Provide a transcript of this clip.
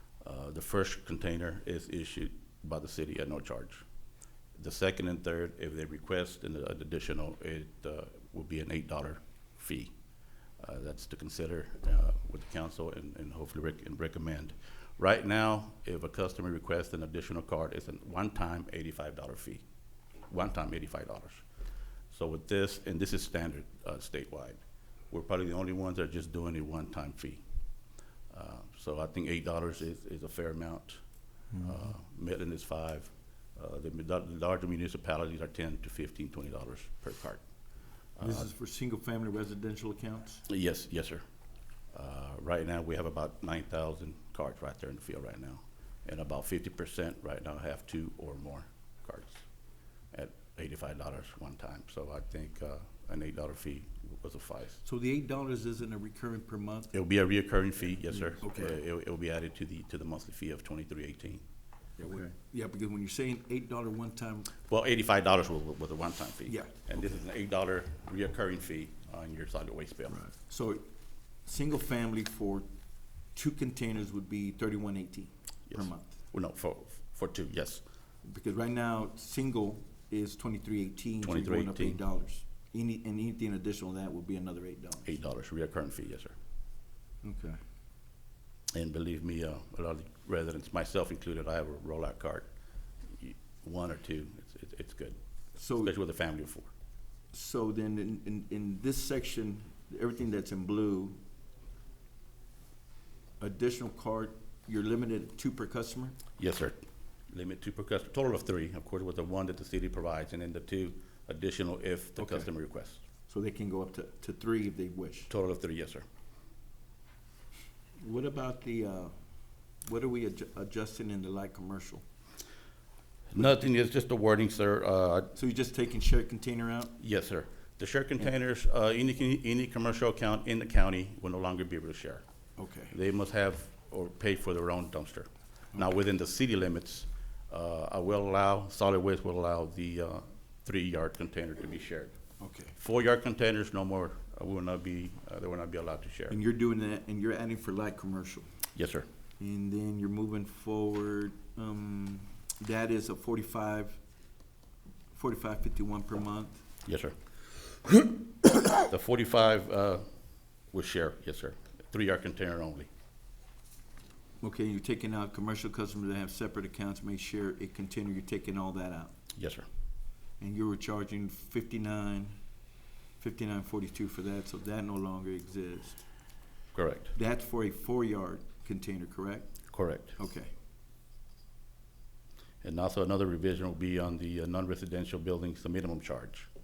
Uh, the first container is issued by the city at no charge. The second and third, if they request an additional, it, uh, will be an eight dollar fee. Uh, that's to consider, uh, with the council and, and hopefully rec- and recommend. Right now, if a customer requests an additional card, it's a one-time eighty-five dollar fee, one-time eighty-five dollars. So with this, and this is standard, uh, statewide, we're probably the only ones that are just doing a one-time fee. Uh, So I think eight dollars is, is a fair amount. Uh, Midland is five. Uh, The mi- the larger municipalities are ten to fifteen, twenty dollars per card. This is for single-family residential accounts? Yes, yes, sir. Uh, Right now, we have about nine thousand cards right there in the field right now. And about fifty percent right now have two or more cards at eighty-five dollars one time. So I think uh, an eight dollar fee was a five. So the eight dollars isn't a recurring per month? It'll be a reoccurring fee, yes, sir. Okay. Uh, It'll, it'll be added to the, to the monthly fee of twenty-three eighteen. Okay. Yeah, because when you're saying eight dollar one time, Well, eighty-five dollars was, was a one-time fee. Yeah. And this is an eight dollar reoccurring fee on your solid waste bill. so, single family for two containers would be thirty-one eighteen per Yes. month? Well, no, for, for two, yes. Because right now, single is twenty-three eighteen, so you're going up eight dollars. Any, and anything additional to that would be another eight dollars. Eight dollars reoccurring fee, yes, sir. Okay. And believe me, uh, a lot of the residents, myself included, I have a rollout card. You- One or two, it's, it's, it's good, So, especially with a family of four. so then in, in, in this section, everything that's in blue, additional card, you're limited to two per customer? Yes, sir. Limit two per customer, total of three, of course, with the one that the city provides, and then the two additional if the Okay. customer requests. So they can go up to, to three if they wish. Total of three, yes, sir. What about the, uh, what are we adju- adjusting in the light commercial? Nothing, it's just the wording, sir. Uh, So you're just taking shared container out? Yes, sir. The share containers, uh, any, con- any commercial account in the county will no longer be able to share. Okay, They must have or pay for their own dumpster. Now, within the city limits, uh, I will allow, solid waste will allow the uh, three-yard container to be shared. okay. Four-yard containers, no more, uh, will not be, uh, they will not be allowed to share. And you're doing that, and you're adding for light commercial? Yes, sir. And then you're moving forward, um, that is a forty-five, forty-five fifty-one per month. Yes, sir. The forty-five uh, will share, yes, sir. Three-yard container only. Okay, you're taking out commercial customers that have separate accounts, may share a container, you're taking all that out. Yes, sir. And you were charging fifty-nine, fifty-nine forty-two for that, so that no longer exists. Correct, That's for a four-yard container, correct? correct. Okay, And also another revision will be on the uh, non-residential buildings, the minimum charge.